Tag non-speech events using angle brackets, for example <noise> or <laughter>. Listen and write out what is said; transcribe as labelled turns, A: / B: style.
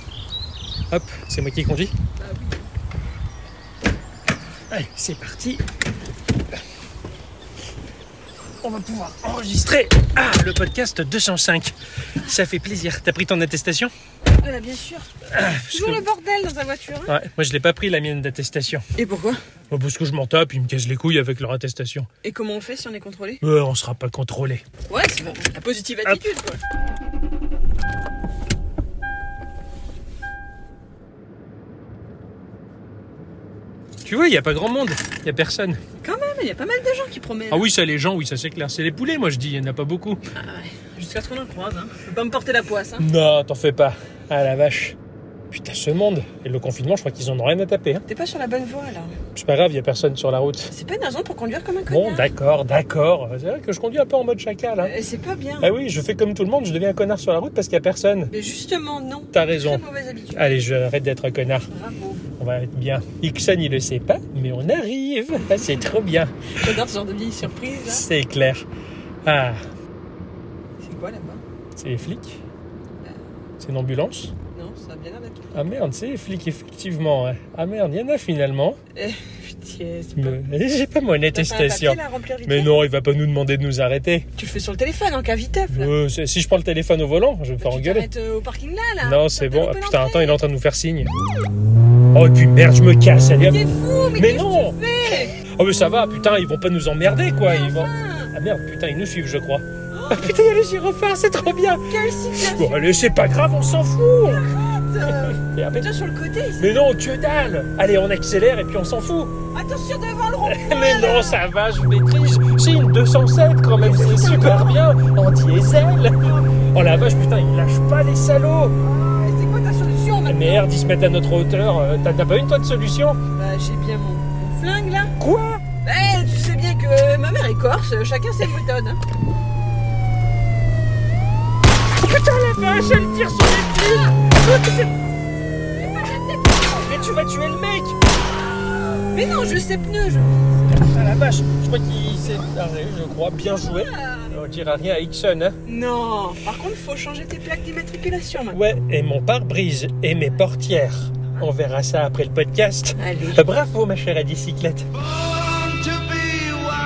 A: Hop, c'est moi qui conduis. Allez, c'est parti. On va pouvoir enregistrer ah, le podcast 205. Ça fait plaisir. T'as pris ton attestation
B: Ah bah, bien sûr.
A: Parce
B: Toujours
A: que-
B: le bordel dans ta voiture. hein.
A: Ouais, moi je l'ai pas pris la mienne d'attestation.
B: Et pourquoi
A: Bah, Parce que je m'en tape, ils me cassent les couilles avec leur attestation.
B: Et comment on fait si on est contrôlé
A: Euh, on sera pas contrôlé.
B: Ouais, c'est bon, la positive attitude quoi.
A: Tu vois, il y a pas grand monde, il y a personne.
B: Quand même, il y a pas mal de gens qui promènent.
A: Ah oui, ça les gens, oui, ça c'est clair. C'est les poulets, moi je dis, il y en a pas beaucoup.
B: Jusqu'à ce qu'on en croise. Hein. Je peux pas me porter la poisse. Hein.
A: Non, t'en fais pas. Ah la vache. Putain, ce monde. Et le confinement, je crois qu'ils en ont rien à taper. Hein.
B: T'es pas sur la bonne voie là.
A: C'est pas grave, il y a personne sur la route.
B: C'est pas une raison pour conduire comme un
A: Bon,
B: connard.
A: d'accord, d'accord. C'est vrai que je conduis un peu en mode chacal. Hein.
B: Euh, c'est pas bien.
A: Ah oui, je fais comme tout le monde, je deviens un connard sur la route parce qu'il y a personne.
B: Mais justement, non.
A: T'as raison.
B: Très mauvaise habitude.
A: Allez, je arrête d'être un connard.
B: Bravo.
A: On va être bien. Ixon, il le sait pas, mais on arrive. Ah, c'est trop bien.
B: J'adore ce genre de vieille surprise. là.
A: C'est clair. Ah,
B: C'est quoi là-bas
A: c'est les flics C'est une ambulance
B: Non, ça a bien l'air d'être.
A: Ah merde, c'est les flics, effectivement. ouais. Ah merde, il y en a finalement.
B: Putain, c'est pas.
A: Mais- eh, J'ai pas
B: T'as
A: mon
B: pas un
A: attestation.
B: papier, là, à remplir vite
A: Mais
B: fait
A: non, il va pas nous demander de nous arrêter.
B: Tu le fais sur le téléphone en cas vitef E là.
A: Euh, c'est- si je prends le téléphone au volant, je vais me faire
B: tu
A: engueuler.
B: t'arrêtes euh, au parking là là.
A: Non, c'est
B: T'as
A: bon. Ah,
B: loupé
A: putain, attends,
B: l'entrée.
A: il est en train de nous faire signe. Oh, et puis merde, je me casse, allez hop.
B: T'es fou, mais,
A: Mais
B: qu'est-ce
A: non
B: que tu fais
A: Oh, mais ça va, putain, ils vont pas nous emmerder, quoi. Ils vont... Ah merde, putain, ils nous suivent, je crois. Ah putain, il y a le gyrophare, c'est trop bien.
B: Quelle situation
A: Bon, allez, c'est pas grave, on s'en fout. Et après-
B: Toi sur le côté ici.
A: Mais non, que dalle Allez, on accélère et puis on s'en fout.
B: Attention devant le rond
A: <laughs> Mais non, ça va, je maîtrise. C'est une 207 quand même, c'est super bien. En diesel. Oh la vache, putain, ils lâchent pas les salauds. Ah,
B: C'est quoi ta solution maintenant
A: Merde, ils se mettent à notre hauteur. Euh, T'as t'as pas une, toi, de solution
B: Bah j'ai bien mon, mon flingue là.
A: Quoi
B: Eh, tu sais bien que euh, ma mère est corse, euh, chacun ses méthodes. hein.
A: Putain, la vache, elle tire sur les fils. Mais tu vas tuer le mec
B: Mais non, je sais pneu, je.
A: Ah la vache, je crois qu'il s'est barré, je crois. Bien joué. On dira rien à Ixon, hein.
B: Non. Par contre, faut changer tes plaques d'immatriculation maintenant.
A: Ouais, et mon pare-brise et mes portières. On verra ça après le podcast.
B: Allez.
A: Euh, Bravo, ma chère à bicyclette.